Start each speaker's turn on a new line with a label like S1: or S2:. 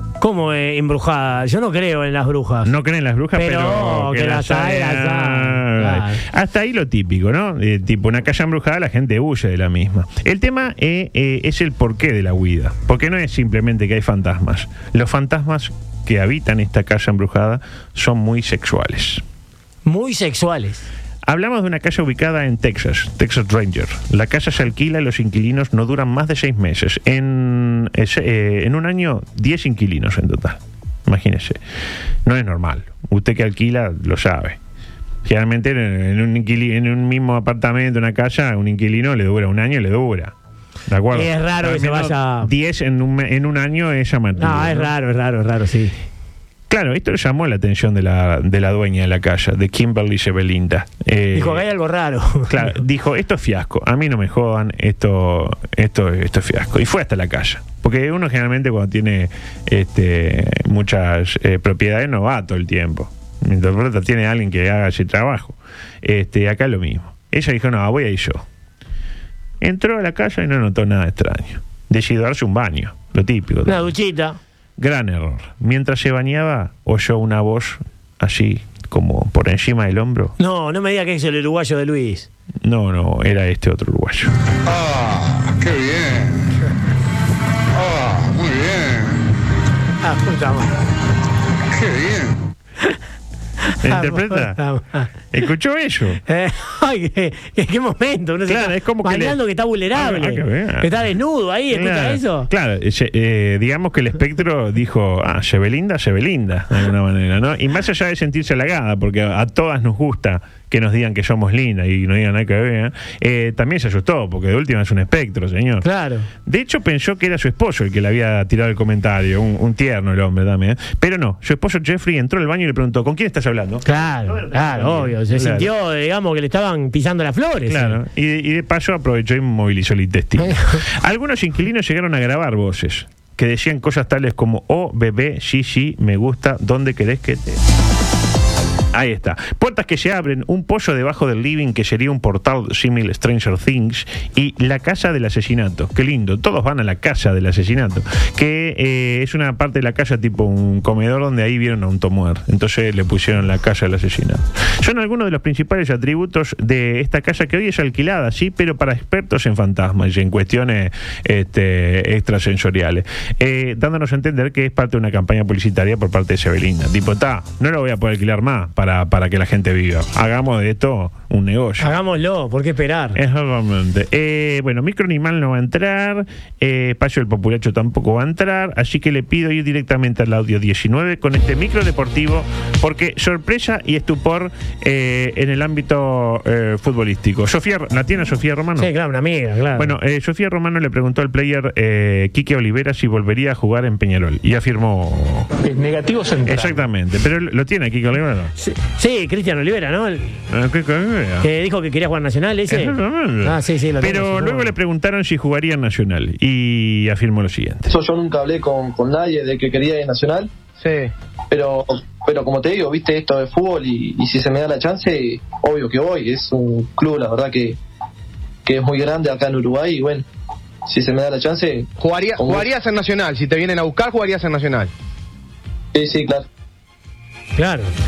S1: ¿Cómo eh, embrujada? Yo no creo en las brujas.
S2: No creen las brujas, pero,
S1: Pero que las hay, las hay. Claro.
S2: Hasta ahí lo típico, ¿no? Eh, tipo una calle embrujada, la gente huye de la misma. El tema eh, eh, es el porqué de la huida. Porque no es simplemente que hay fantasmas. Los fantasmas que habitan esta calle embrujada son muy sexuales.
S1: Muy sexuales.
S2: Hablamos de una casa ubicada en Texas, Texas Ranger. La casa se alquila y los inquilinos no duran más de seis meses. En, es- eh, en un año, 10 inquilinos en total. Imagínese. No es normal. Usted que alquila lo sabe. Generalmente en, en un, inquili- en un mismo apartamento, una casa, un inquilino le dura un año, le dura. ¿De acuerdo?
S1: Es raro
S2: Al
S1: que se
S2: menos
S1: vaya-
S2: 10 en un, me- en un año es llamativo.
S1: No, es
S2: ¿no?
S1: raro, es raro, es raro, sí.
S2: Claro, esto le llamó la atención de la, de la dueña de la casa, de Kimberly Sebelinda. Eh,
S1: Dijo que hay algo raro.
S2: Claro, dijo, esto es fiasco, a mí no me jodan, esto, esto, esto es fiasco. Y fue hasta la calle. Porque uno generalmente cuando tiene este, muchas eh, propiedades no va todo el tiempo. Mientras tanto, tiene alguien que haga ese trabajo. Este, acá es lo mismo. Ella dijo, no, voy a ir yo. Entró a la calle y no notó nada extraño. Decidió darse un baño, lo típico.
S1: Una duchita.
S2: Gran error. Mientras se bañaba, oyó una voz así, como por encima del hombro.
S1: No, no me diga que es el uruguayo de Luis.
S2: No, no, era este otro uruguayo.
S3: Ah, qué bien. Ah, muy bien.
S1: Ah, puta madre.
S3: Qué bien.
S2: ¿Me
S1: Ah,
S2: interpreta?
S1: Puta madre.
S2: ¿Escuchó eso?
S1: Eh, ay, qué, qué- qué momento. Uno se
S2: Claro,
S1: está
S2: es como que le-
S1: bailando que está vulnerable.
S2: Ah, ah, que vea.
S1: que está desnudo ahí, ¿escucha
S2: Claro,
S1: eso?
S2: Claro, eh, se- eh, digamos que el espectro dijo, ah, Shebelinda, Shebelinda, de alguna manera, ¿no? Y más allá de sentirse halagada, porque a, a todas nos gusta que nos digan que somos lindas y no digan nada que ver, eh, también se asustó, porque de última es un espectro, señor.
S1: Claro.
S2: De hecho, pensó que era su esposo el que le había tirado el comentario, un, un tierno el hombre también. ¿eh? Pero no, su esposo Jeffrey entró al baño y le preguntó, ¿con quién estás hablando?
S1: Claro, claro, obvio. Se
S2: Claro.
S1: sintió, digamos, que le estaban pisando las flores.
S2: Claro, y, de- y de paso aprovechó y movilizó el intestino. Algunos inquilinos llegaron a grabar voces que decían cosas tales como, oh bebé, sí, sí, me gusta, ¿dónde querés que te... Ahí está. Puertas que se abren, un pollo debajo del living que sería un portal símil Stranger Things y la casa del asesinato. Qué lindo, todos van a la casa del asesinato, que eh, es una parte de la casa tipo un comedor donde ahí vieron a un tomuer. Entonces le pusieron la casa del asesinato. Son algunos de los principales atributos de esta casa que hoy es alquilada, sí, pero para expertos en fantasmas y en cuestiones este, extrasensoriales, Eh, dándonos a entender que es parte de una campaña publicitaria por parte de Sebelinda. Tipo, ta, no lo voy a poder alquilar más para, para que la gente viva. Hagamos de esto un negocio.
S1: Hagámoslo, ¿por qué esperar?
S2: Exactamente. Eh, bueno, Microanimal no va a entrar, eh, Payo el Populacho tampoco va a entrar, así que le pido ir directamente al audio 19 con este micro deportivo, porque sorpresa y estupor eh, en el ámbito eh, futbolístico. Sofía, ¿la tiene Sofía Romano?
S1: Sí, claro, una amiga, claro.
S2: Bueno, eh, Sofía Romano le preguntó al player eh, Quique Olivera si volvería a jugar en Peñarol y afirmó
S4: Negativo central.
S2: exactamente, pero lo tiene Quique Olivera. Ah,
S1: Sí, Sí, sí, Cristian Olivera, ¿no? El- que dijo que quería jugar Nacional, ese. Ah, sí, sí, lo tengo,
S2: Pero
S1: sí,
S2: luego le preguntaron si jugaría en Nacional y afirmó lo siguiente.
S5: Eso yo nunca hablé con, con nadie de que quería ir a Nacional. Sí. Pero, pero como te digo, viste esto de fútbol y, y si se me da la chance, obvio que voy. Es un club, la verdad, que, que es muy grande acá en Uruguay y bueno, si se me da la chance.
S6: Jugaría,
S5: con gusto.
S6: jugarías en Nacional, si te vienen a buscar, jugarías en Nacional.
S1: Ah,
S5: Sí, sí, claro.
S1: Claro.